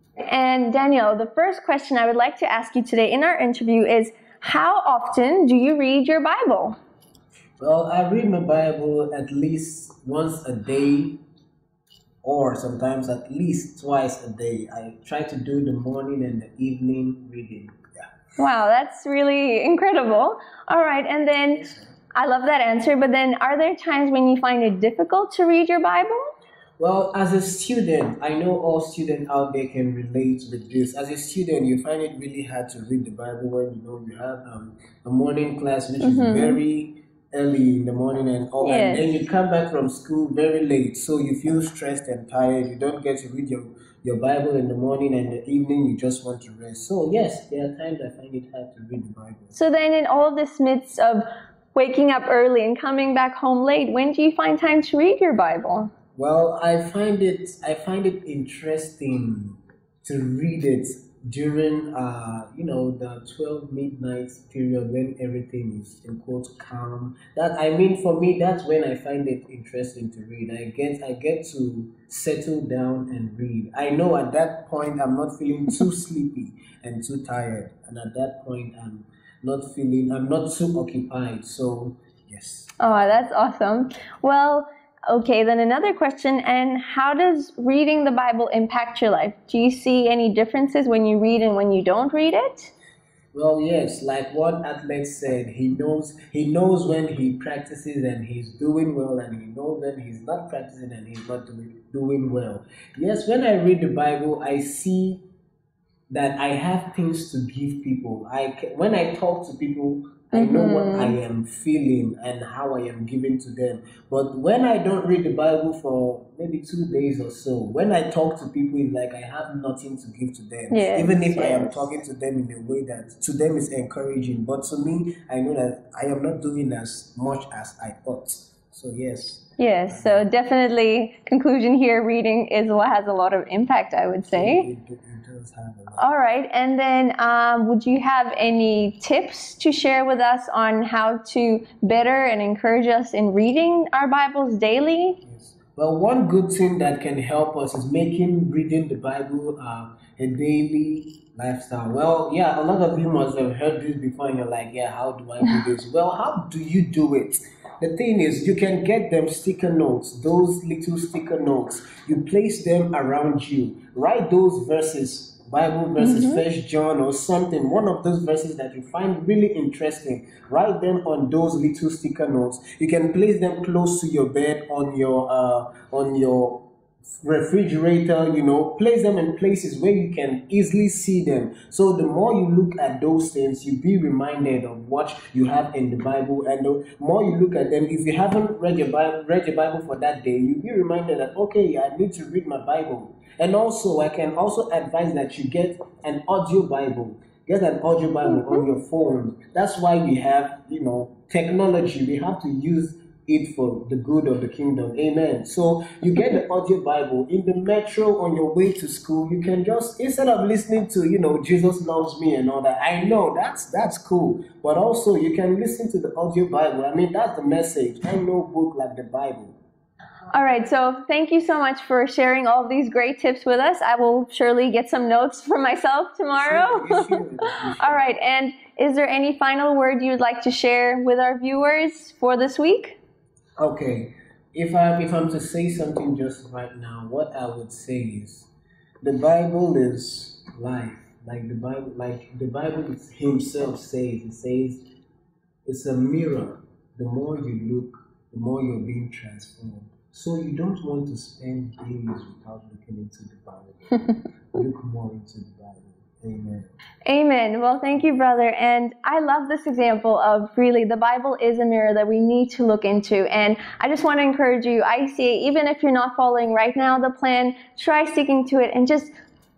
And Daniel, the first question I would like to ask you today in our interview is How often do you read your Bible? Well, I read my Bible at least once a day or sometimes at least twice a day. I try to do the morning and the evening reading. Yeah. Wow, that's really incredible. All right, and then I love that answer, but then are there times when you find it difficult to read your Bible? Well, as a student, I know all students out there can relate with this. As a student, you find it really hard to read the Bible when you know you have um, a morning class, which is very early in the morning and all that. Yes. Then you come back from school very late, so you feel stressed and tired. You don't get to read your, your Bible in the morning and the evening you just want to rest. So yes, there are times I find it hard to read the Bible. So then, in all this midst of waking up early and coming back home late, when do you find time to read your Bible? Well, I find it I find it interesting to read it during uh you know the 12 midnight period when everything is in quotes calm. That i mean for me that's when i find it interesting to read. I get i get to settle down and read. I know at that point i'm not feeling too sleepy and too tired and at that point i'm not feeling i'm not too occupied. So yes. Oh, that's awesome. Well, okay, then another question. And how does reading the Bible impact your life? Do you see any differences when you read and when you don't read it? Well, yes, like what athlete said, he knows he knows when he practices and he's doing well, and he knows when he's not practicing and he's not doing doing well. Yes, when I read the Bible, I see that I have things to give people. I when I talk to people, I know what I am feeling and how I am giving to them. But when I don't read the Bible for maybe two days or so, when I talk to people, it's like I have nothing to give to them. Yes, Even if I am talking to them in a way that to them is encouraging, but to me, I know that I am not doing as much as I ought. So yes, Yes, so definitely, conclusion here reading is what has a lot of impact, I would say. it, it does have a lot. All right, and then um, would you have any tips to share with us on how to better and encourage us in reading our Bibles daily? Yes. Well, one good thing that can help us is making reading the Bible uh, a daily lifestyle. Well, yeah, a lot of you must have heard this before, and you're like, yeah, how do I do this? well, how do you do it? The thing is, you can get them sticker notes, those little sticker notes. You place them around you. Write those verses, Bible verses, First John or something. One of those verses that you find really interesting. Write them on those little sticker notes. You can place them close to your bed, on your uh, on your refrigerator, you know, place them in places where you can easily see them. So the more you look at those things, you be reminded of what you have in the Bible, and the more you look at them, if you haven't read your Bible, read your Bible for that day, you be reminded that okay, I need to read my Bible. And also, I can also advise that you get an audio Bible. Get an audio Bible on mm-hmm. your phone. That's why we have, you know, technology. We have to use it for the good of the kingdom. Amen. So you get the audio Bible in the metro on your way to school. You can just instead of listening to you know Jesus loves me and all that. I know that's that's cool, but also you can listen to the audio Bible. I mean that's the message. I know book like the Bible. All right, so thank you so much for sharing all these great tips with us. I will surely get some notes for myself tomorrow. You should, you all right, and is there any final word you would like to share with our viewers for this week? Okay, if I if I'm to say something just right now, what I would say is, the Bible is life. Like the Bible, like the Bible Himself says, it says, it's a mirror. The more you look, the more you're being transformed. So you don't want to spend days without looking into the Bible. look more into the Bible. Amen. Well, thank you, brother. And I love this example of really the Bible is a mirror that we need to look into. And I just want to encourage you, I see, even if you're not following right now the plan, try sticking to it and just